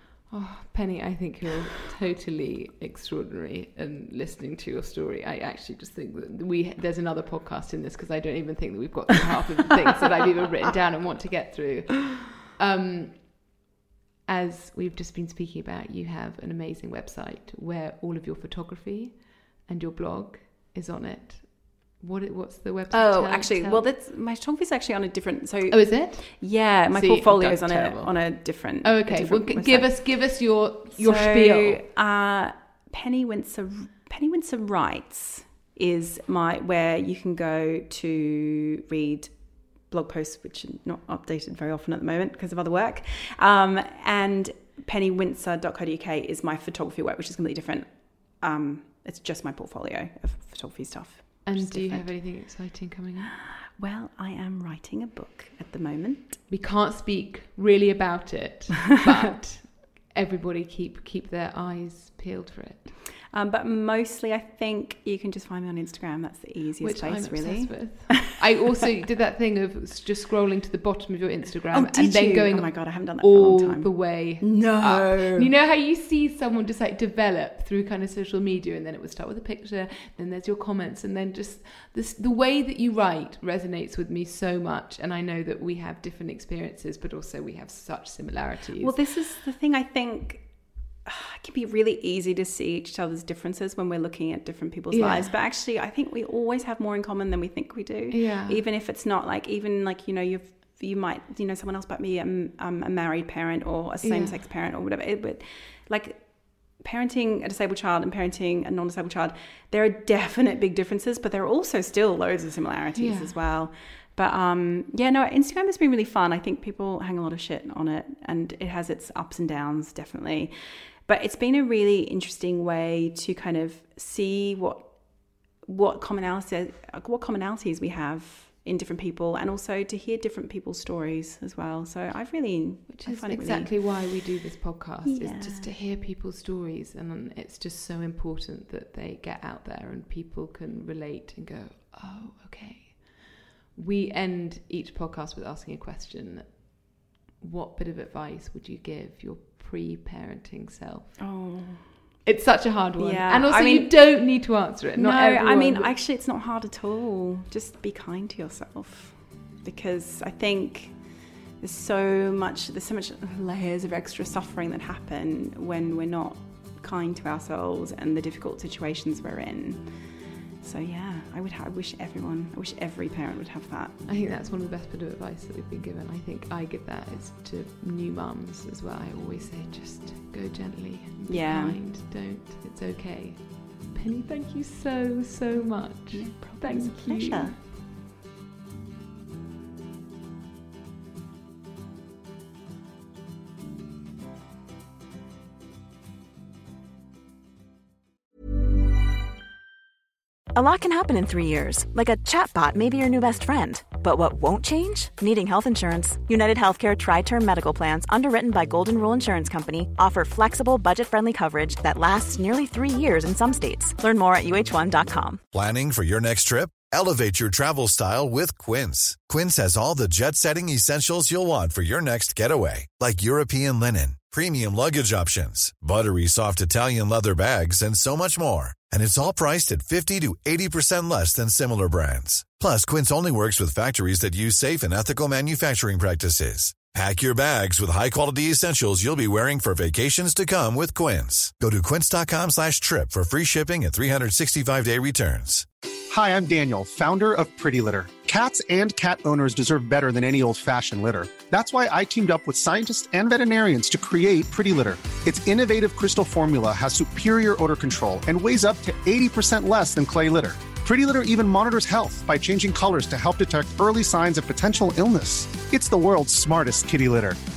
Oh, Penny, I think you're totally extraordinary. And listening to your story, I actually just think that we there's another podcast in this because I don't even think that we've got half of the things that I've even written down and want to get through. Um, as we've just been speaking about, you have an amazing website where all of your photography and your blog is on it. What it- what's the website? Oh, Tell- actually, tell- well, that's my photography is actually on a different. So oh, is it? yeah, my See, portfolio is on a on a different. Oh, okay. Well, different g- give us give us your your so, spiel. Uh, Penny Windsor Penny Windsor writes is my where you can go to read blog posts which are not updated very often at the moment because of other work. Um, and pennywindsor.co.uk is my photography work, which is completely different. Um, it's just my portfolio of photography stuff. And do you have anything exciting coming up? Well, I am writing a book at the moment. We can't speak really about it, but everybody keep keep their eyes peeled for it. Um, but mostly, I think you can just find me on Instagram. That's the easiest which place, I'm really. I also did that thing of just scrolling to the bottom of your Instagram Oh, and then you? going Oh my god, I haven't done that for a all long time. the way No. up. You know how you see someone just like develop through kind of social media, and then it would start with a picture, then there's your comments, and then just this the way that you write resonates with me so much. And I know that we have different experiences, but also we have such similarities. Well, this is the thing I think it can be really easy to see each other's differences when we're looking at different people's Yeah. lives. But actually, I think we always have more in common than we think we do. Yeah. Even if it's not like, even like, you know, you've, you might, you know, someone else might be um, um, a married parent or a same sex parent or whatever. It, but like, parenting a disabled child and parenting a non-disabled child there are definite big differences but there are also still loads of similarities Yeah. as well but um yeah no instagram has been really fun i think people hang a lot of shit on it and it has its ups and downs definitely but it's been a really interesting way to kind of see what what commonalities what commonalities we have in different people and also to hear different people's stories as well so i've really Which is it really- exactly why we do this podcast, Yeah. is just to hear people's stories. And it's just so important that they get out there and people can relate and go, oh, okay. We end each podcast with asking a question What bit of advice would you give your pre parenting self? oh It's such a hard one. Yeah, And also, I you don't need to answer it. Not no, everyone I mean, actually, it's not hard at all. Just be kind to yourself, because I think there's so much, there's so much layers of extra suffering that happen when we're not kind to ourselves and the difficult situations we're in. So yeah, I would, ha- I wish everyone, I wish every parent would have that. I think that's one of the best bit of advice that we've been given. I think I give that is to new mums as well. I always say just go gently, Yeah. kind, don't. It's okay. Penny, thank you so so much. Thank It's a you. A lot can happen in three years, like a chatbot may be your new best friend. But what won't change? Needing health insurance. United Healthcare Tri Term Medical Plans, underwritten by Golden Rule Insurance Company, offer flexible, budget friendly coverage that lasts nearly three years in some states. Learn more at uh1.com. Planning for your next trip? Elevate your travel style with Quince. Quince has all the jet setting essentials you'll want for your next getaway, like European linen, premium luggage options, buttery soft Italian leather bags, and so much more. And it's all priced at 50 to 80% less than similar brands. Plus, Quince only works with factories that use safe and ethical manufacturing practices. Pack your bags with high-quality essentials you'll be wearing for vacations to come with Quince. Go to quince.com slash trip for free shipping and 365-day returns. Hi, I'm Daniel, founder of Pretty Litter. Cats and cat owners deserve better than any old fashioned litter. That's why I teamed up with scientists and veterinarians to create Pretty Litter. Its innovative crystal formula has superior odor control and weighs up to 80% less than clay litter. Pretty Litter even monitors health by changing colors to help detect early signs of potential illness. It's the world's smartest kitty litter.